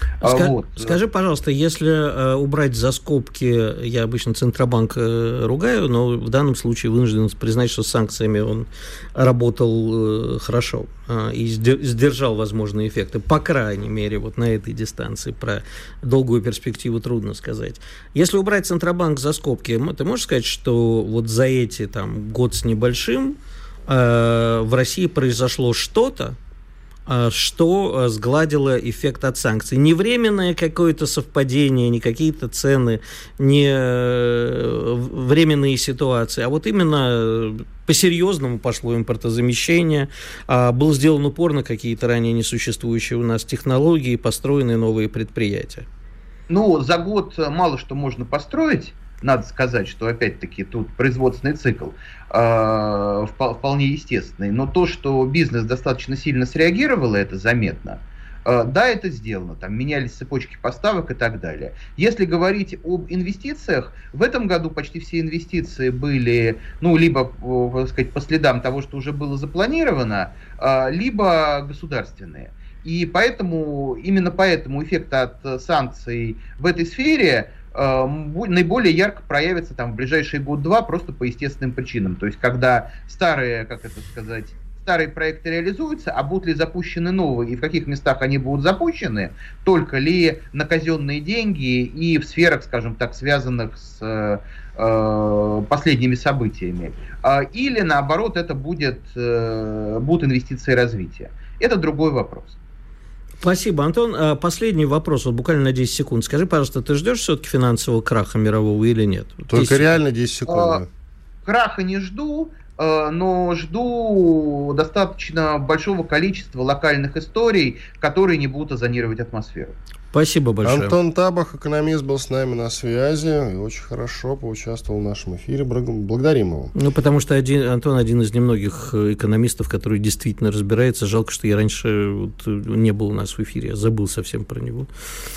А, Ска- вот. Скажи, пожалуйста, если э, убрать за скобки, я обычно Центробанк э, ругаю, но в данном случае вынужден признать, что с санкциями он работал э, хорошо э, и сдержал возможные эффекты, по крайней мере, вот на этой дистанции. Про долгую перспективу трудно сказать. Если убрать Центробанк за скобки, ты можешь сказать, что вот за эти там год с небольшим э, в России произошло что-то, что а, сгладило эффект от санкций. Не временное какое-то совпадение, не какие-то цены, не э, временные ситуации, а вот именно по-серьезному пошло импортозамещение, а, был сделан упор на какие-то ранее несуществующие у нас технологии, построены новые предприятия. Ну, за год мало что можно построить, надо сказать, что опять-таки тут производственный цикл э, вполне естественный. Но то, что бизнес достаточно сильно среагировал, это заметно. Э, да, это сделано, там менялись цепочки поставок и так далее. Если говорить об инвестициях, в этом году почти все инвестиции были, ну, либо, так сказать, по следам того, что уже было запланировано, э, либо государственные. И поэтому, именно поэтому эффект от санкций в этой сфере э, наиболее ярко проявится там в ближайшие год-два просто по естественным причинам. То есть, когда старые, как это сказать, старые проекты реализуются, а будут ли запущены новые и в каких местах они будут запущены, только ли на казенные деньги и в сферах, скажем так, связанных с э, последними событиями. Э, или наоборот, это будет, э, будут инвестиции развития. Это другой вопрос. Спасибо, Антон. А, последний вопрос, вот буквально на 10 секунд. Скажи, пожалуйста, ты ждешь все-таки финансового краха мирового или нет? Только 10 реально 10 секунд. А, краха не жду, а, но жду достаточно большого количества локальных историй, которые не будут озонировать атмосферу. Спасибо большое. Антон Табах, экономист, был с нами на связи и очень хорошо поучаствовал в нашем эфире. Благодарим его. Ну, потому что один, Антон один из немногих э, экономистов, который действительно разбирается. Жалко, что я раньше вот не был у нас в эфире. Я забыл совсем про него.